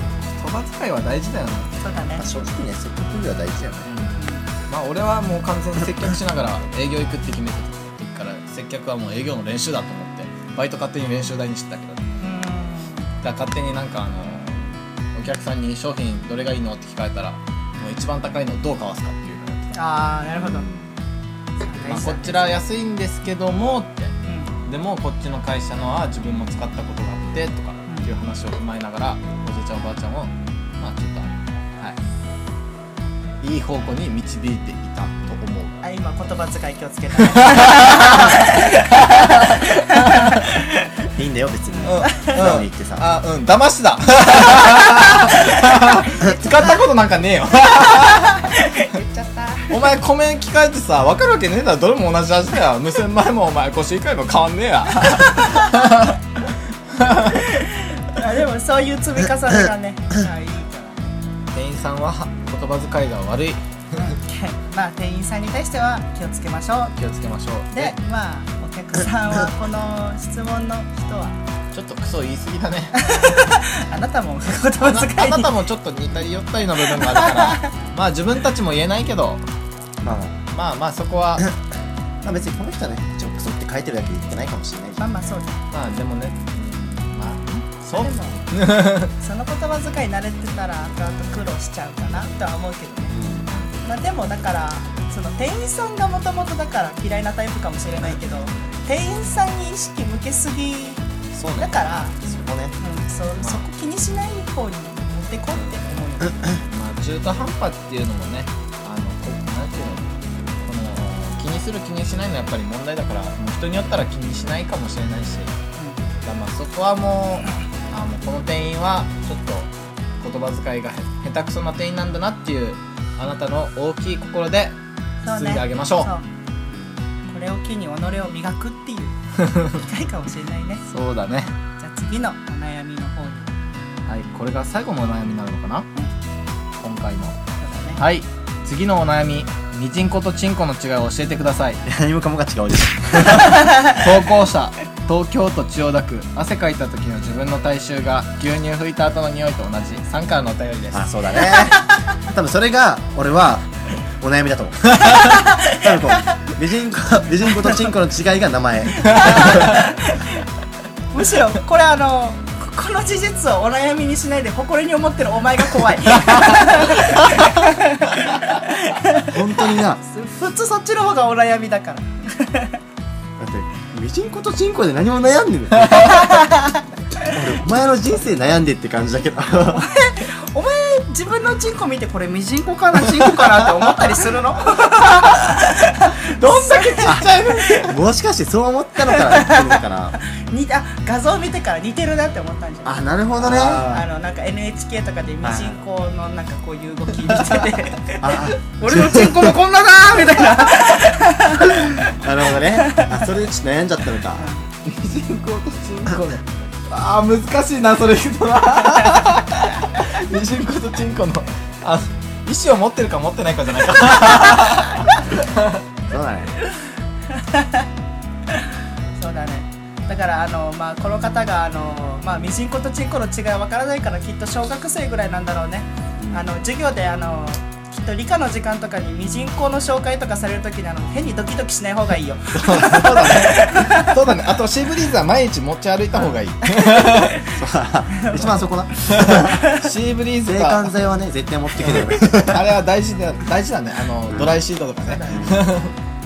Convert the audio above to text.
言葉遣いは大事だよねそうだねまあ、正直ね接客業は大事だよねまあ俺はもう完全に接客しながら営業行くって決めてた時から接客はもう営業の練習だと思ってバイト勝手に練習台にしてたけどうんが勝手になんかあのお客さんに商品どれがいいのって聞かれたらもう一番高いのをどうかわすかっていうのをやってああなるほど、た、まあ、こちら安いんですけどもってうんでもこっちの会社のは自分も使ったことがあってとかっていう話を踏まえながらおじいちゃんおばあちゃんをまあちょっとはいいい方向に導いていたと思うあ今言葉遣い気をつけた、ね、いいんだよ別に、うん素直に言ってさあうん騙しだ使ったことなんかねえよ言っちゃったお前米聞かれてさ分かるわけねえだろどれも同じ味だよ無線前もお前腰痛いも変わんねえやあでもそういう積み重ねがねあいいから店員さんは言葉遣いが悪いまあ店員さんに対しては気をつけましょう気をつけましょうでまあお客さんはこの質問の人はちょっとクソ言い過ぎだねあなたも言あ葉なあ遣いなにたもちょっと似たり寄ったりの部分があるからまあ自分たちも言えないけどまあまあまあそこはまあ別にこの人はね一応クソって書いてるだけで言ってないかもしれないしまあまあそうですまあでもねうんまあそうでもその言葉遣い慣れてたら後々苦労しちゃうかなとは思うけどねまあでもだからその店員さんがもともとだから嫌いなタイプかもしれないけど店員さんに意識向けすぎそうだねからそこねうん、そそこ気にしない方に持ってこうって思うよ、まあ、中途半端っていうのもねあのこなんていうのこの気にする気にしないのやっぱり問題だからもう人によったら気にしないかもしれないしだからまあそこはもうあもうこの店員はちょっと言葉遣いがへ下手くそな店員なんだなっていうあなたの大きい心でそう包んねであげましょうそうこれを機に己を磨くっていう 機会かもしれないねそうだねじゃあ次のお悩みの方にはいこれが最後のお悩みになるのかな今回のそうだねはい次のお悩みミチンコとチンコの違いを教えてください 何もかもが違うでし投稿者東京都千代田区汗かいた時の自分の体臭が牛乳拭いた後の匂いと同じ3からのお便りでょすまあそうだね 多分それが俺はお悩みだと 思う多分こう美人子美人子とチンコの違いが名 前むしろこれあのここの事実をお悩みにしないで誇りに思ってるお前が 怖い本当になだっ普通そっちの方がお悩みだからて美人子とチンコで何も悩んでる 俺お前の人生悩んでって感じだけどお前自分のチンコ見てこれミジンコかなチンコかなって思ったりす るの どんだ けちっちゃいのもしかしてそう思ったのから言ってるのかな似た画像見てから似てるなって思ったんじゃな いあなるほどねああのなんか NHK とかでミジンコのなんかこういう動き見ててあ 俺のチンコもこんなだーみたいななるほどね あそれでちょっと悩んじゃったのかあー難しいなそれ言うとなミチンコとチンコのあ意思を持ってるか持ってないかじゃないかそうだねそうだねだからあの、まあ、この方があの、まあ、ミジンコとチンコの違いわからないからきっと小学生ぐらいなんだろうねあの授業であのきっと理科の時間とかにミジンコの紹介とかされるときにあの変にドキドキしない方がいいよそうだねあとシーブリーズは毎日持ち歩いた方がいい一番そこなシーブリーズ制は汗剤はね絶対持ってくるよねあれは大事だ大事だねあのドライシートとかね